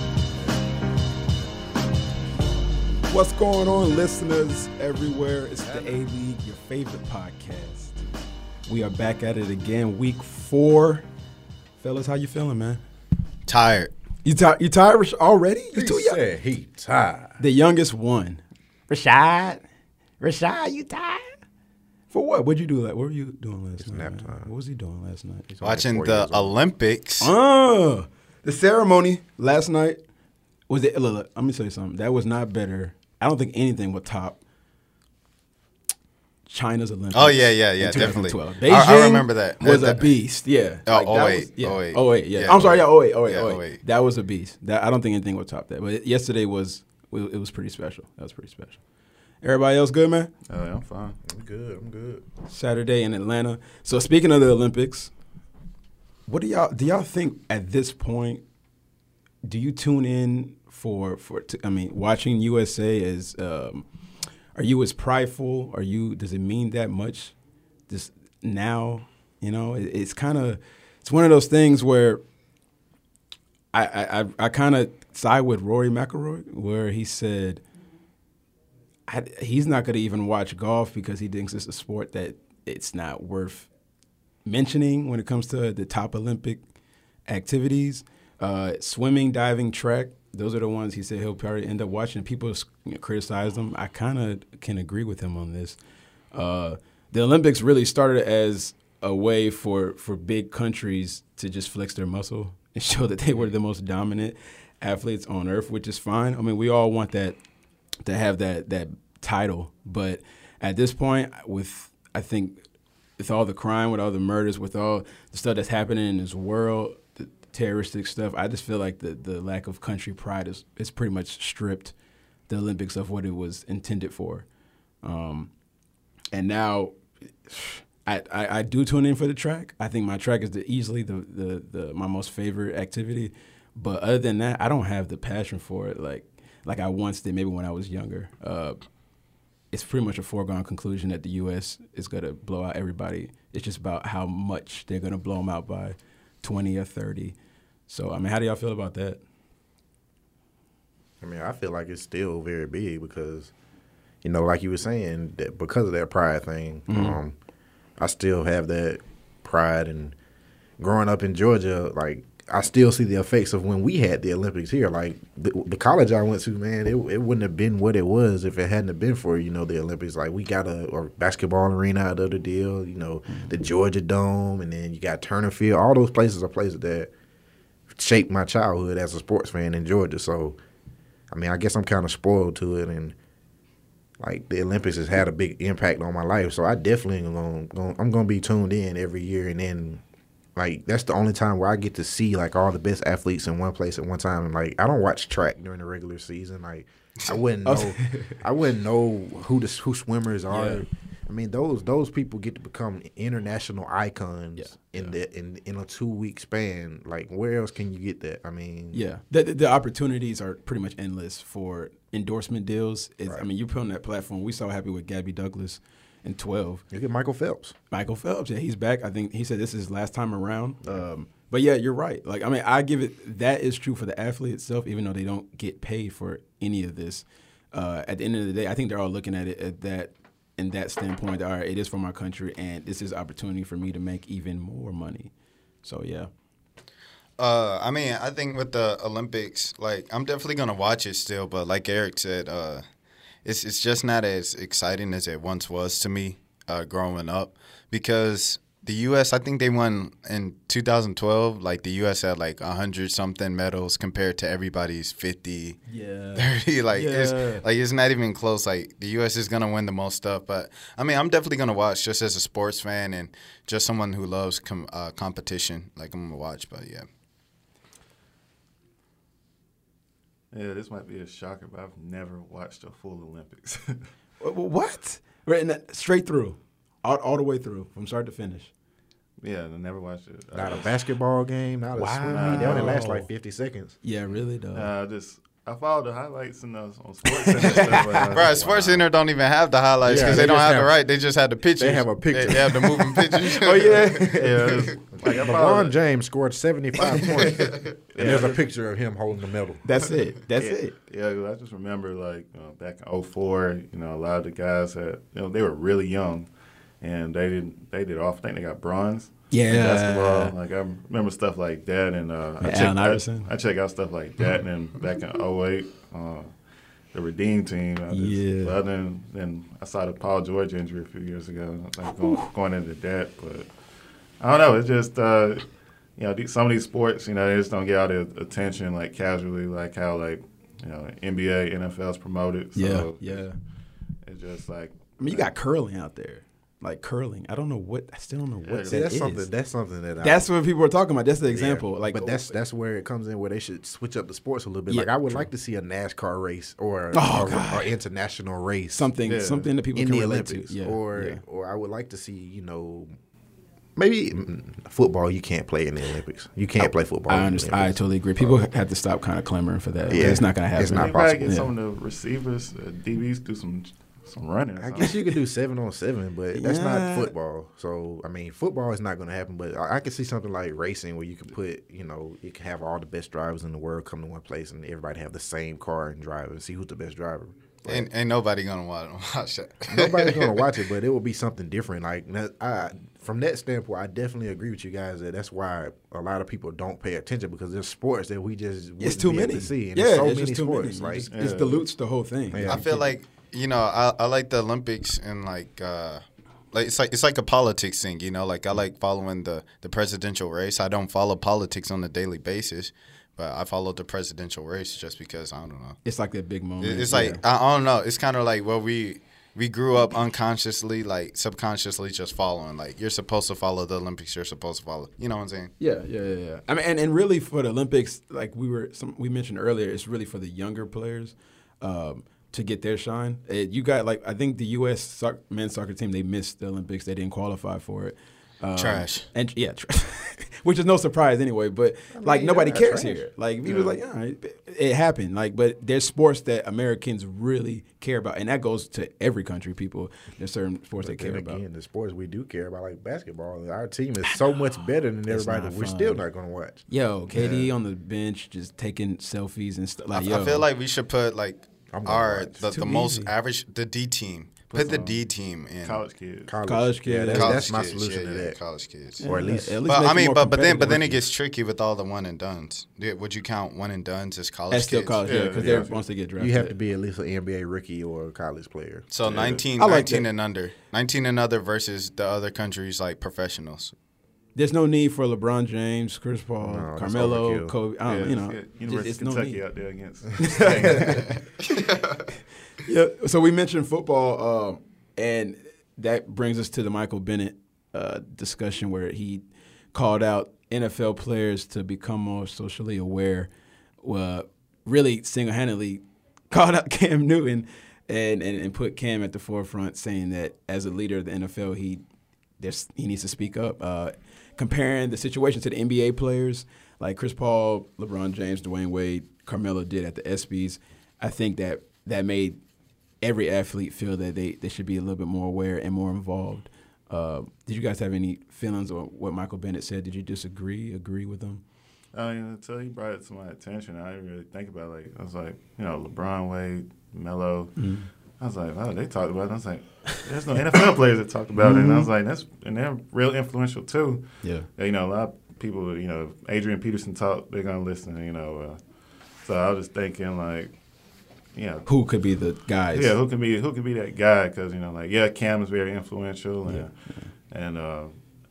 What's going on, listeners everywhere? It's the A League, your favorite podcast. We are back at it again, week four. Fellas, how you feeling, man? Tired. You tired? You tired Rash- already? You too young. he tired. The youngest one, Rashad. Rashad, you tired? For what? What'd you do? Like, what were you doing last night? nap man? time. What was he doing last night? Watching Four the years old. Olympics. Ah, the ceremony last night was it? Look, look, let me tell you something. That was not better. I don't think anything would top China's Olympics. Oh, yeah, yeah, in yeah, definitely. 2012. I- I Beijing remember that. was That- a that- beast. Yeah. Oh, that 08, was- yeah. 08. Oh wait, yeah. Yeah, I'm sorry. Yeah. 08, 08, Yeah, 08. 08. That was a beast. That I don't think anything would top that. But yesterday was it was pretty special. That was pretty special. Everybody else good, man? Oh, I'm fine. I'm good. I'm good. Saturday in Atlanta. So speaking of the Olympics, what do y'all do y'all think at this point? Do you tune in for for t- I mean watching USA is um, are you as prideful? Are you does it mean that much? Just now, you know, it, it's kind of it's one of those things where I I I, I kind of side with Rory McIlroy where he said. I, he's not going to even watch golf because he thinks it's a sport that it's not worth mentioning when it comes to the top Olympic activities. Uh, swimming, diving, track, those are the ones he said he'll probably end up watching. People you know, criticize them. I kind of can agree with him on this. Uh, the Olympics really started as a way for, for big countries to just flex their muscle and show that they were the most dominant athletes on earth, which is fine. I mean, we all want that to have that that title. But at this point, with I think with all the crime, with all the murders, with all the stuff that's happening in this world, the terroristic stuff, I just feel like the the lack of country pride is is pretty much stripped the Olympics of what it was intended for. Um, and now I, I, I do tune in for the track. I think my track is the, easily the, the, the my most favorite activity. But other than that, I don't have the passion for it like like I once did maybe when I was younger. Uh, it's pretty much a foregone conclusion that the U.S. is going to blow out everybody. It's just about how much they're going to blow them out by 20 or 30. So, I mean, how do y'all feel about that? I mean, I feel like it's still very big because, you know, like you were saying, that because of that pride thing, Mm-hmm. um, I still have that pride. And growing up in Georgia, like, I still see the effects of when we had the Olympics here. Like, the, the college I went to, man, it, it wouldn't have been what it was if it hadn't have been for, you know, the Olympics. Like, we got a, a basketball arena out of the deal, you know, the Mm-hmm. Georgia Dome, and then you got Turner Field. All those places are places that shaped my childhood as a sports fan in Georgia. So, I mean, I guess I'm kind of spoiled to it, and like the Olympics has had a big impact on my life. So I definitely am gonna, gonna I'm gonna be tuned in every year, and then like that's the only time where I get to see like all the best athletes in one place at one time. And like I don't watch track during the regular season. Like I wouldn't know, I wouldn't know who the s- who swimmers are. Yeah. I mean those those people get to become international icons Yeah, in the in in a two week span. Like where else can you get that? I mean, Yeah, the, the, the opportunities are pretty much endless for endorsement deals. It's, I mean, you put on that platform. We saw what happened with Gabby Douglas in twelve. Look at Michael Phelps. Michael Phelps, yeah, he's back. I think he said this is his last time around. Um, but yeah, you're right. Like, I mean, I give it that is true for the athlete itself, even though they don't get paid for any of this. Uh, at the end of the day, I think they're all looking at it at that in that standpoint. All right, it is for my country, and this is opportunity for me to make even more money. So yeah, Uh, I mean, I think with the Olympics, like I'm definitely gonna watch it still, but like Eric said, uh, it's it's just not as exciting as it once was to me uh, growing up because the U.S. I think they won in 2012. Like the U.S. had like hundred something medals compared to everybody's 50. yeah, 30 like Yeah. it's like it's not even close like the us is gonna win the most stuff but i mean i'm definitely gonna watch just as a sports fan and just someone who loves com- uh, competition like i'm gonna watch but yeah Yeah, this might be a shocker, but I've never watched a full Olympics. Wh- wh- What? Right, and that- straight through, all, all the way through, from start to finish. Yeah, I never watched it. I Not a just- basketball game, not a Wow. swim meet. That only lasts like 50 seconds. Yeah, really though. Uh, Nah, I uh, just I follow the highlights and those on Sports Center. stuff, but, uh, Bro, Sports Center don't even have the highlights Yeah, because they they, don't just have, have- the right. They just have the pictures. have a picture. They, they have the moving pictures. oh yeah. Yeah, it's- like I follow, LeBron James scored 75 points. And there's a picture of him holding the medal. That's it. That's yeah, it. Yeah, 'cause I just remember like you know, back in 04, you know, a lot of the guys had you know they were really young, and they didn't they did off. I think they got bronze. in Yeah. basketball. Like I remember stuff like that, and uh, I Allen check I, Iverson. I check out stuff like that, and then back in 08, uh, the Redeem team. I just, Yeah. but other than, then I saw the Paul George injury a few years ago. Like going, going into that, but I don't know. It's just uh, you know these, some of these sports, you know, they just don't get all the attention like casually, like how like you know NBA, NFL's promoted. Yeah. So Yeah. It's just like I mean, you got curling out there, like curling. I don't know what. I still don't know what Yeah, See, that that's is. something. That's something that I, That's what people are talking about. That's the yeah. example. Like, oh, but that's that's where it comes in where they should switch up the sports a little bit. Yeah, like I would like to see a NASCAR race or Oh, or, God. or international race something Yeah. something that people in can the relate Olympics, to. Yeah, or yeah. or I would like to see you know maybe mm, football. You can't play in the Olympics. You can't play football. I in the understand. I Olympics. totally agree. People have to stop kind of clamoring for that. Oh. Yeah. it's not gonna happen. It's I not probably possible. get Yeah. some of the receivers, uh, DBs, do some some running. or I guess something. you could do seven on seven, but that's Yeah. not football. So I mean, football is not going to happen. But I, I could see something like racing where you can put, you know, you can have all the best drivers in the world come to one place and everybody have the same car and drive and see who's the best driver. ain't, ain't nobody gonna watch, watch that. Nobody's going to watch it, but it will be something different. Like that- I, from that standpoint, I definitely agree with you guys that that's why a lot of people don't pay attention because there's sports that we just It's wouldn't too be able many. to see. And yeah, there's so it's many just too many. sports. Like It just, it dilutes the whole thing. Yeah. I feel like you know I, I like the Olympics and like uh, like it's like it's like a politics thing. You know, like I like following the the presidential race. I don't follow politics on a daily basis, but I follow the presidential race just because I don't know. It's like that big moment. It- It's yeah. like I, I don't know. It's kind of like what we we grew up unconsciously, like subconsciously, just following. Like you're supposed to follow the Olympics. You're supposed to follow. You know what I'm saying? Yeah, yeah, yeah, yeah. I mean, and, and really for the Olympics, like we were some we mentioned earlier, it's really for the younger players um, to get their shine. It, you got like I think the U.S. Soc- men's soccer team they missed the Olympics; they didn't qualify for it. Um, Trash. and yeah, tr- which is no surprise anyway. But like yeah, nobody that's cares trash. here. Like people like, yeah, it, it happened. Like, but there's sports that Americans really care about, and that goes to every country. People, there's certain sports they And care about. again, the sports we do care about, like basketball, our team is so much better than everybody. not We're fun. still not going to watch. Yo, KD on the bench just taking selfies and stuff. Like, I, yo, I feel like we should put like I'm gonna our watch. the, Too the most easy. average the D team. Put the D team in. college kids. College kids. Yeah, that's, College that's my kids, solution yeah, to yeah, that. College kids. Or at least, at least But make I it mean, more but but then but competitive. then it gets tricky with all the one and duns. Dude, Would you count one and duns as college? That's still kids? college, yeah, because Yeah, they're yeah. once they get drafted. you have to be at least an NBA rookie or a college player. So 19, I like 19 that. and under, nineteen and under versus the other countries like professionals. There's no need for LeBron James, Chris Paul, No, that's Carmelo, overkill. Kobe. I don't, Yeah, you know, it's- just- University it's of no Kentucky need. out there against. Yeah. So we mentioned football, um, and that brings us to the Michael Bennett uh, discussion where he called out NFL players to become more socially aware. Uh, really single-handedly called out Cam Newton and, and and put Cam at the forefront, saying that as a leader of the NFL, he there's he needs to speak up. Uh, comparing the situation to the NBA players like Chris Paul, LeBron James, Dwayne Wade, Carmelo did at the ESPYS, I think that that made every athlete feel that they, they should be a little bit more aware and more involved. Uh, did you guys have any feelings on what Michael Bennett said? Did you disagree, agree with him? I mean, until he brought it to my attention, I didn't really think about it. Like I was like, you know, LeBron, Wade, Melo. Mm-hmm. I was like, oh, they talked about. it. I was like, there's no NFL players that talked about it. And I was like, that's and they're real influential too. Mm-hmm. Yeah. And, you know, a lot of people. You know, Adrian Peterson talk. They're gonna listen. You know, uh, so I was just thinking like, you know, Who could be the guys? yeah, who can be who can be that guy? Because you know, like yeah, Cam is very influential and and. Uh,